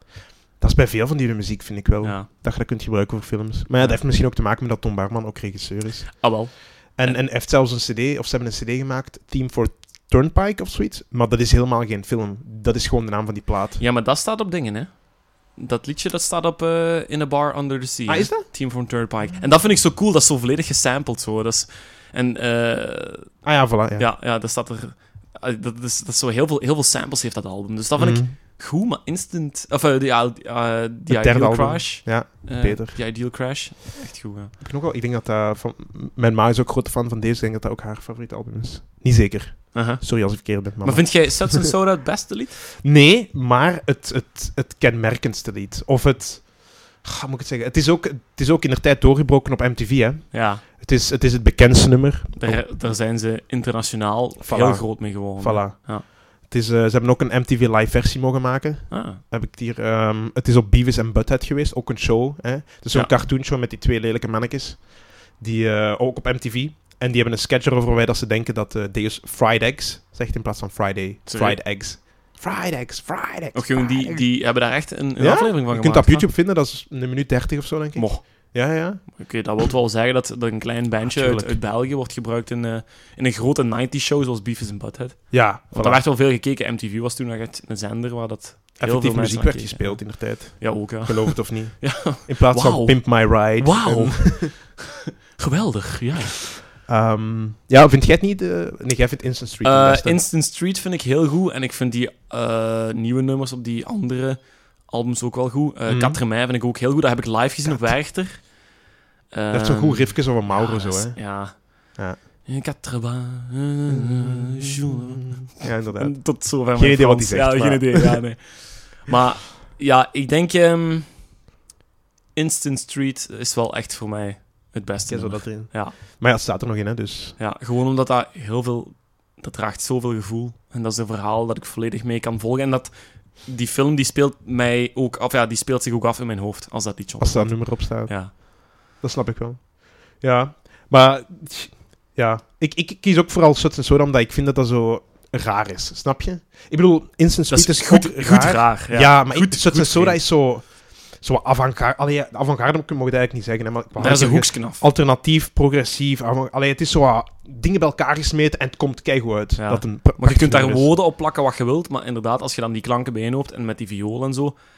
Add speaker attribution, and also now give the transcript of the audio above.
Speaker 1: dat is bij veel van die muziek, vind ik wel.
Speaker 2: Ja.
Speaker 1: Dat je dat kunt gebruiken voor films. Maar ja, dat heeft misschien ook te maken met dat Tom Barman ook regisseur is.
Speaker 2: Ah wel.
Speaker 1: En, en heeft zelfs een CD, of ze hebben een CD gemaakt, Team for Turnpike of zoiets. Maar dat is helemaal geen film. Dat is gewoon de naam van die plaat.
Speaker 2: Ja, maar dat staat op dingen, hè. Dat liedje dat staat op eh, In a Bar Under the Sea.
Speaker 1: Ah,
Speaker 2: hè.
Speaker 1: is dat?
Speaker 2: Team from Third Pike. En dat vind ik zo cool, dat is zo volledig gesampled zo. Dat is, en eh,
Speaker 1: Ah ja, voilà. Ja,
Speaker 2: ja, ja, dat staat er. eh, Dat is, dat is zo heel veel, heel veel samples heeft dat album. Dus dat vind
Speaker 1: Mhm.
Speaker 2: ik goed, maar instant. Of eh, die, eh, die
Speaker 1: Het
Speaker 2: Ideal
Speaker 1: derde album.
Speaker 2: Crash.
Speaker 1: Ja,
Speaker 2: eh,
Speaker 1: beter.
Speaker 2: Die Ideal Crash. Echt goed, ja.
Speaker 1: Ik, nog wel, ik denk dat dat... Van, mijn ma is ook grote fan van deze. Ik denk dat dat ook haar favoriete album is. Niet zeker.
Speaker 2: Aha.
Speaker 1: Sorry als ik verkeerd ben, mama.
Speaker 2: Uh-huh. Maar vind jij Sets and Soda het beste lied?
Speaker 1: Nee, maar het, het, het kenmerkendste lied. Of het... Ah, moet ik het zeggen? Het is ook, het is ook in de tijd doorgebroken op MTV, hè.
Speaker 2: Ja,
Speaker 1: Het is het, is het bekendste nummer.
Speaker 2: daar, daar zijn ze internationaal
Speaker 1: Voilà.
Speaker 2: heel groot mee geworden.
Speaker 1: Voilà.
Speaker 2: Oh, Ja.
Speaker 1: Het is, eh, ze hebben ook een MTV live versie mogen maken.
Speaker 2: Ah.
Speaker 1: heb ik het hier. ehm, het is op Beavis en Butthead geweest, ook een show. Hè? Dus zo'n
Speaker 2: Ja.
Speaker 1: cartoonshow met die twee lelijke mannetjes. Die eh, ook op MTV. En die hebben een sketch erover waarbij dat ze denken dat eh Deus fried eggs zegt in plaats van Friday.
Speaker 2: Sorry?
Speaker 1: Fried eggs. Fried eggs, fried eggs.
Speaker 2: Of gewoon, die,
Speaker 1: fried
Speaker 2: die hebben daar echt een, een
Speaker 1: Ja? eggs.
Speaker 2: aflevering van
Speaker 1: Je
Speaker 2: gemaakt.
Speaker 1: kunt dat op YouTube vinden, dat is een minuut 30 of zo, denk ik.
Speaker 2: Mocht.
Speaker 1: Ja, ja.
Speaker 2: Oké, dat wil wel zeggen dat, dat een klein bandje uit,
Speaker 1: tuurlijk.
Speaker 2: uit België wordt gebruikt in, eh, in een grote 90 show zoals Beavis and Butthead.
Speaker 1: Ja,
Speaker 2: Want
Speaker 1: voilà.
Speaker 2: daar werd wel veel gekeken. MTV was toen nog echt een zender waar dat heel
Speaker 1: Effectief
Speaker 2: veel
Speaker 1: muziek
Speaker 2: mensen
Speaker 1: werd
Speaker 2: naar keken.
Speaker 1: gespeeld in de tijd.
Speaker 2: Ja, ook ja.
Speaker 1: Geloof het of niet.
Speaker 2: ja.
Speaker 1: In plaats
Speaker 2: Wauw.
Speaker 1: van Pimp My Ride.
Speaker 2: Wauw.
Speaker 1: en,
Speaker 2: Geweldig, ja.
Speaker 1: ehm, ja, vind jij het niet? eh, nee, jij vindt Instant Street de
Speaker 2: Eh,
Speaker 1: beste.
Speaker 2: Instant Street vind ik heel goed. En ik vind die eh, nieuwe nummers op die andere albums ook wel goed. Eh
Speaker 1: Mhm.
Speaker 2: Quatre Mei vind ik ook heel goed. Dat heb ik live gezien op Werchter.
Speaker 1: Dat heeft zo'n
Speaker 2: Ehm,
Speaker 1: goed riffjes over Mauro,
Speaker 2: ja,
Speaker 1: zo,
Speaker 2: dat is-
Speaker 1: hè.
Speaker 2: Ja. Eh,
Speaker 1: Ja.
Speaker 2: Quatre Mei, eh, jour.
Speaker 1: Ja, inderdaad.
Speaker 2: En Tot zover mijn
Speaker 1: Geen idee wat
Speaker 2: Frans.
Speaker 1: die zegt,
Speaker 2: Ja,
Speaker 1: maar-
Speaker 2: geen idee. Ja, nee. maar ja, ik denk... ehm, Instant Street is wel echt voor mij het beste
Speaker 1: Ja, zo
Speaker 2: nummer.
Speaker 1: dat erin.
Speaker 2: Ja.
Speaker 1: Maar ja, het staat er nog in, hè, dus...
Speaker 2: Ja, gewoon omdat dat heel veel... Dat draagt zoveel gevoel. En dat is een verhaal dat ik volledig mee kan volgen. En dat die film, die speelt mij ook af... Ja, die speelt zich ook af in mijn hoofd, als dat liedje
Speaker 1: Als daar
Speaker 2: opkomt.
Speaker 1: een nummer op staat.
Speaker 2: Ja.
Speaker 1: Dat snap ik wel. Ja. Maar... tch, Ja. Ik, ik kies ook vooral Suts en Soda, omdat ik vind dat dat zo raar is. Snap je? Ik bedoel, Instant
Speaker 2: Dat
Speaker 1: Sweet
Speaker 2: is
Speaker 1: Dus is
Speaker 2: goed,
Speaker 1: ook
Speaker 2: goed
Speaker 1: raar.
Speaker 2: raar.
Speaker 1: Ja. maar ik, Suts en Soda is zo... Zo wat avant-garde... Allee, ja, avant-garde mogen we het eigenlijk niet zeggen, hè, maar... ik wou
Speaker 2: Daar is een
Speaker 1: zeggen,
Speaker 2: hoeksknaf.
Speaker 1: Alternatief, progressief... avant- Allee, het is zo wat dingen bij elkaar gesmeten en het komt keigoed uit.
Speaker 2: Ja.
Speaker 1: Dat een
Speaker 2: Maar je
Speaker 1: prachtig
Speaker 2: kunt daar
Speaker 1: nummer is.
Speaker 2: woorden op plakken wat je wilt. Maar inderdaad, als je dan die klanken bijeenhoopt en met die viool en zo...